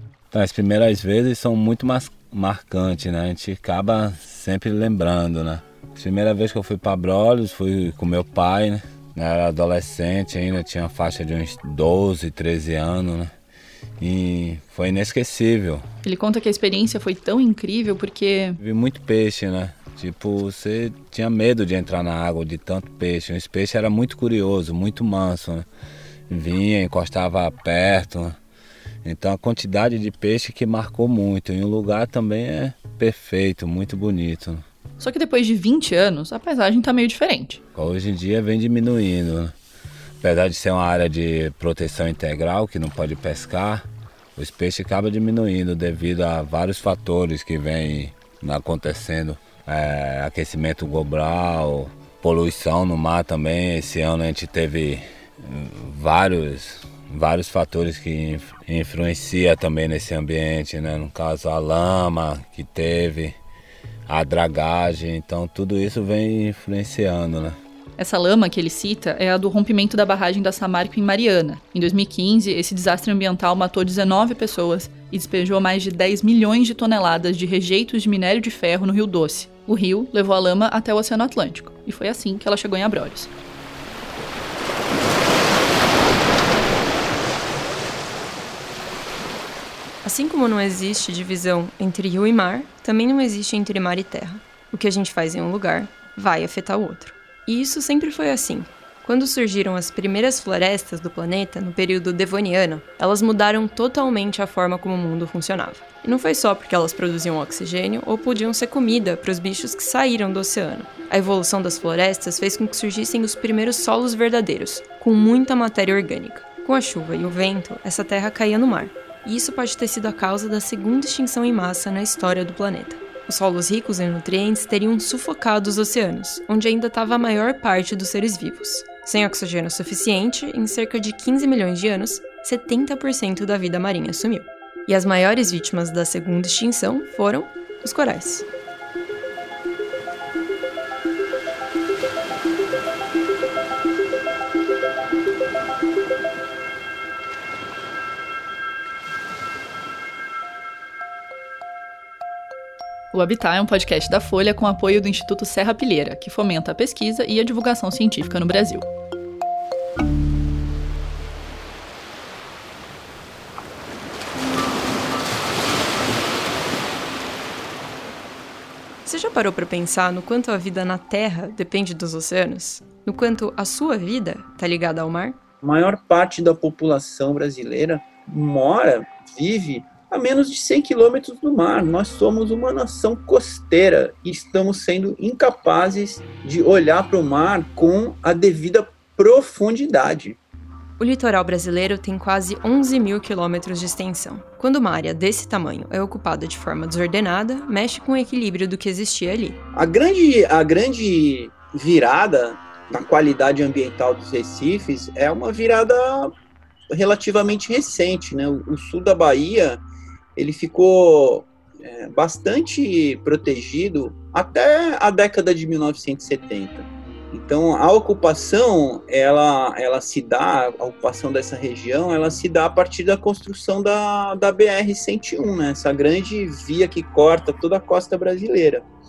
As primeiras vezes são muito mas- marcantes, né? A gente acaba sempre lembrando, né? A primeira vez que eu fui para Brolhos, fui com meu pai, né? Eu era adolescente ainda, tinha faixa de uns 12, 13 anos, né? E foi inesquecível. Ele conta que a experiência foi tão incrível porque Vi muito peixe, né? Tipo, você tinha medo de entrar na água de tanto peixe. Esse peixe era muito curioso, muito manso, né? Vinha, encostava perto. né? Então a quantidade de peixe que marcou muito. E o lugar também é perfeito, muito bonito. Só que depois de 20 anos, a paisagem tá meio diferente. Hoje em dia vem diminuindo. né? Apesar de ser uma área de proteção integral, que não pode pescar, os peixes acabam diminuindo devido a vários fatores que vêm acontecendo. É, aquecimento global, poluição no mar também. Esse ano a gente teve vários, vários fatores que inf- influenciam também nesse ambiente, né? No caso a lama que teve, a dragagem, então tudo isso vem influenciando, né? Essa lama que ele cita é a do rompimento da barragem da Samarco em Mariana. Em 2015, esse desastre ambiental matou 19 pessoas e despejou mais de 10 milhões de toneladas de rejeitos de minério de ferro no Rio Doce. O rio levou a lama até o Oceano Atlântico, e foi assim que ela chegou em Abrolhos. Assim como não existe divisão entre rio e mar, também não existe entre mar e terra. O que a gente faz em um lugar vai afetar o outro. E isso sempre foi assim. Quando surgiram as primeiras florestas do planeta, no período devoniano, elas mudaram totalmente a forma como o mundo funcionava. E não foi só porque elas produziam oxigênio ou podiam ser comida para os bichos que saíram do oceano. A evolução das florestas fez com que surgissem os primeiros solos verdadeiros, com muita matéria orgânica. Com a chuva e o vento, essa terra caía no mar. E isso pode ter sido a causa da segunda extinção em massa na história do planeta. Os solos ricos em nutrientes teriam sufocado os oceanos, onde ainda estava a maior parte dos seres vivos. Sem oxigênio suficiente, em cerca de 15 milhões de anos, 70% da vida marinha sumiu. E as maiores vítimas da segunda extinção foram os corais. O Habitat é um podcast da Folha com apoio do Instituto Serra Pilheira, que fomenta a pesquisa e a divulgação científica no Brasil. Você já parou para pensar no quanto a vida na Terra depende dos oceanos? No quanto a sua vida está ligada ao mar? A maior parte da população brasileira mora, vive a menos de 100 quilômetros do mar. Nós somos uma nação costeira e estamos sendo incapazes de olhar para o mar com a devida profundidade. O litoral brasileiro tem quase 11 mil quilômetros de extensão. Quando uma área desse tamanho é ocupada de forma desordenada, mexe com o equilíbrio do que existia ali. A grande, a grande virada na qualidade ambiental dos recifes é uma virada relativamente recente, né? O, sul da Bahia ele ficou é, bastante protegido até a década de 1970. Então, a ocupação, ela, ela se dá, a ocupação dessa região, ela se dá a partir da construção da, da BR-101, né? essa grande via que corta toda a costa brasileira.